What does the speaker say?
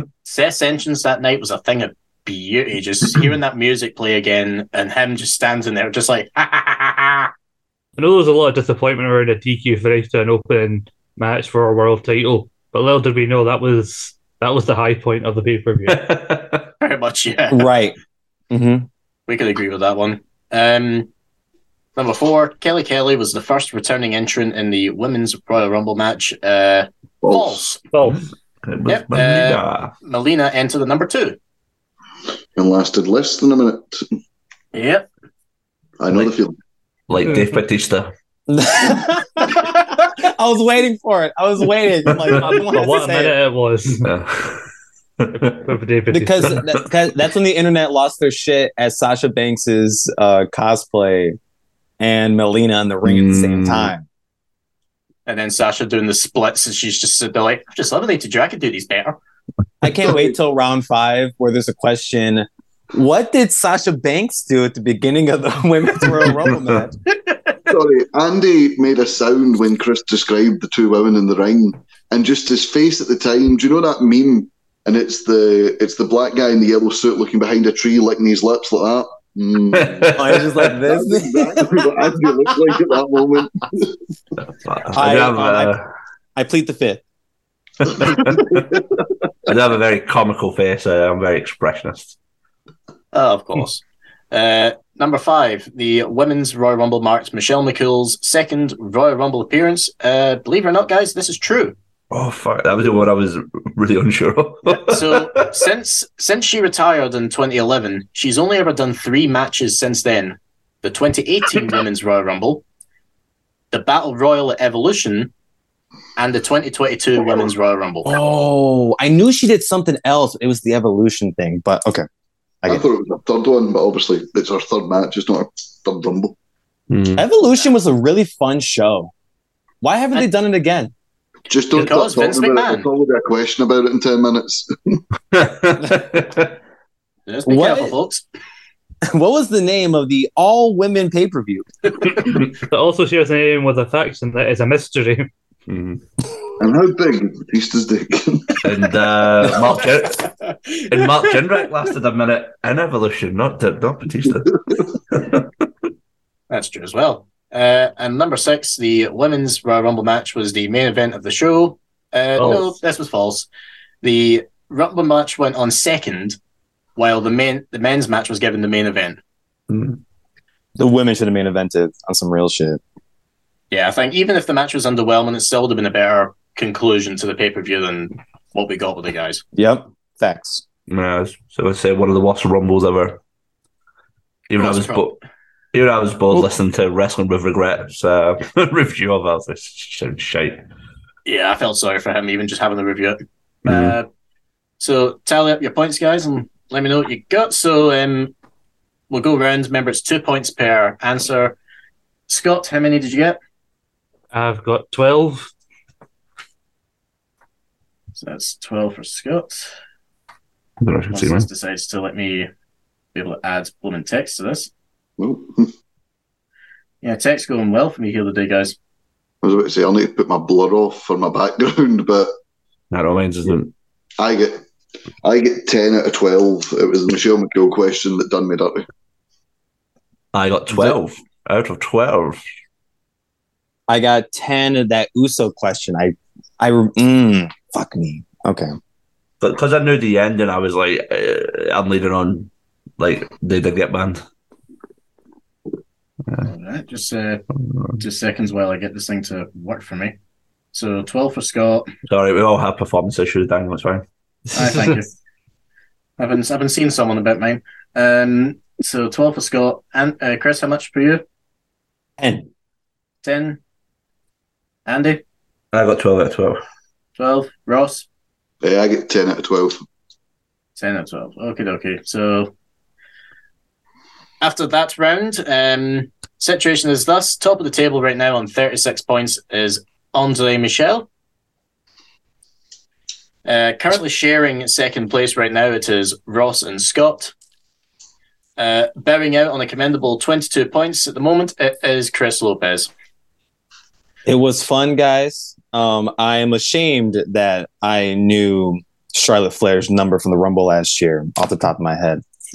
Seth's entrance that night was a thing of beauty. Just hearing that music play again and him just standing there, just like, "Ah, ha, ha, ha, ha, ha. I know there was a lot of disappointment around a DQ finish to an open match for a world title, but little did we know that was that was the high point of the pay per view. ah," very much, yeah. right. hmm We could agree with that one. Um, number four, Kelly Kelly was the first returning entrant in the women's Royal Rumble match. Uh, False. false. False. It was Yep, uh, Maria. Melina entered the number two. And lasted less than a minute. Yep. I know the Like- feeling. like Dave Batista. I was waiting for it. I was waiting. I'm like, I But wanted But to what a say it. minute it was. Yeah. Over David because that, 'cause that's when the internet lost their shit at Sasha Banks's uh, cosplay and Melina in the ring at the same Mm. time. And then Sasha doing the splits, and she's just sitting there like, I've just eliminated you. I can do these better. I can't wait till round five where there's a question. What did Sasha Banks do at the beginning of the Women's Royal Rumble match? Sorry, Andy made a sound when Chris described the two women in the ring, and just his face at the time. Do you know that meme? And it's the it's the black guy in the yellow suit looking behind a tree, licking his lips like that. Mm. Oh, it was just like That's this. exactly what Andy looked like at that moment. I, do have, uh, I plead the fifth. I do have a very comical face. Uh, I'm very expressionist. Oh, of course. uh, number five, the women's Royal Rumble marked Michelle McCool's second Royal Rumble appearance. Uh, believe it or not, guys, this is true. Oh fuck! That was the one I was really unsure of. So since since she retired in 2011, she's only ever done three matches since then: the 2018 Women's Royal Rumble, the Battle Royal at Evolution, and the 2022 Women's Royal Rumble. Oh, I knew she did something else. It was the evolution thing, but okay. I, Okay. thought it was a third one, but obviously it's our third match. It's not our third Rumble. Mm. Mm. Evolution was a really fun show. Why haven't they done it again? Just don't Because start Vince talking McMahon. about it. There'll probably be a question about it in ten minutes. Just be What? careful, folks. what was the name of the all women pay per view? That also shares a name with a faction that is a mystery. Mm. and how big is Batista's dick? and uh, Mark Jen- and Mark Jindrak lasted a minute in Evolution, not not Batista. That's true as well. Uh, and number six, the women's Royal Rumble match was the main event of the show. Uh, no, False. this was false. The Rumble match went on second, while the main the men's match was given the main event. The women should have main evented on some real shit. Yeah, I think even if the match was underwhelming, it still would have been a better conclusion to the pay per view than what we got with the guys. Yep. Facts. Yeah, so I'd say one of the worst rumbles ever. Even I Worst was rumble. bo- even I was bored listening to Wrestling with Regrets uh, review of us. This sounds shite. Yeah, I felt sorry for him, even just having to review it. Mhm. Uh, so tally up your points, guys, and let me know what you got. So um, we'll go round. Remember, it's two points per answer. Scott, how many did you get? I've got 12. So that's twelve for Scott. I don't know if you can Unless see me. this decides to let me be able to add blooming text to this. Well, I Yeah, text going well for me here today, guys. was about to say I'll need to put my blur off for my background, but No, no, mine's isn't. I get I get ten out of twelve. It was the Michelle McGill question that done me dirty. I got twelve out of twelve. I got 10 of that Uso question. I, I, mm, fuck me. Okay. But because I knew the ending, I was like, uh, I'm leading on. Like they did get banned. All right, just uh, just seconds while I get this thing to work for me. So twelve for Scott. Sorry, we all have performance issues, Daniel. It's fine. I thank you. I've been I've been seeing someone about mine. Um, so twelve for Scott and uh, Chris. How much for you? 10. Ten. Andy, I got twelve out of twelve. twelve. Ross, Yeah, Eh, I get ten out of twelve. ten out of twelve. Okay, okay. So after that round, um, situation is thus: top of the table right now on thirty six points is Andre Michel. Uh, currently sharing second place right now, it is Ross and Scott. Uh, bearing out on a commendable 22 points at the moment, it is Chris Lopez. It was fun, guys. Um, I am ashamed that I knew Charlotte Flair's number from the Rumble last year off the top of my head,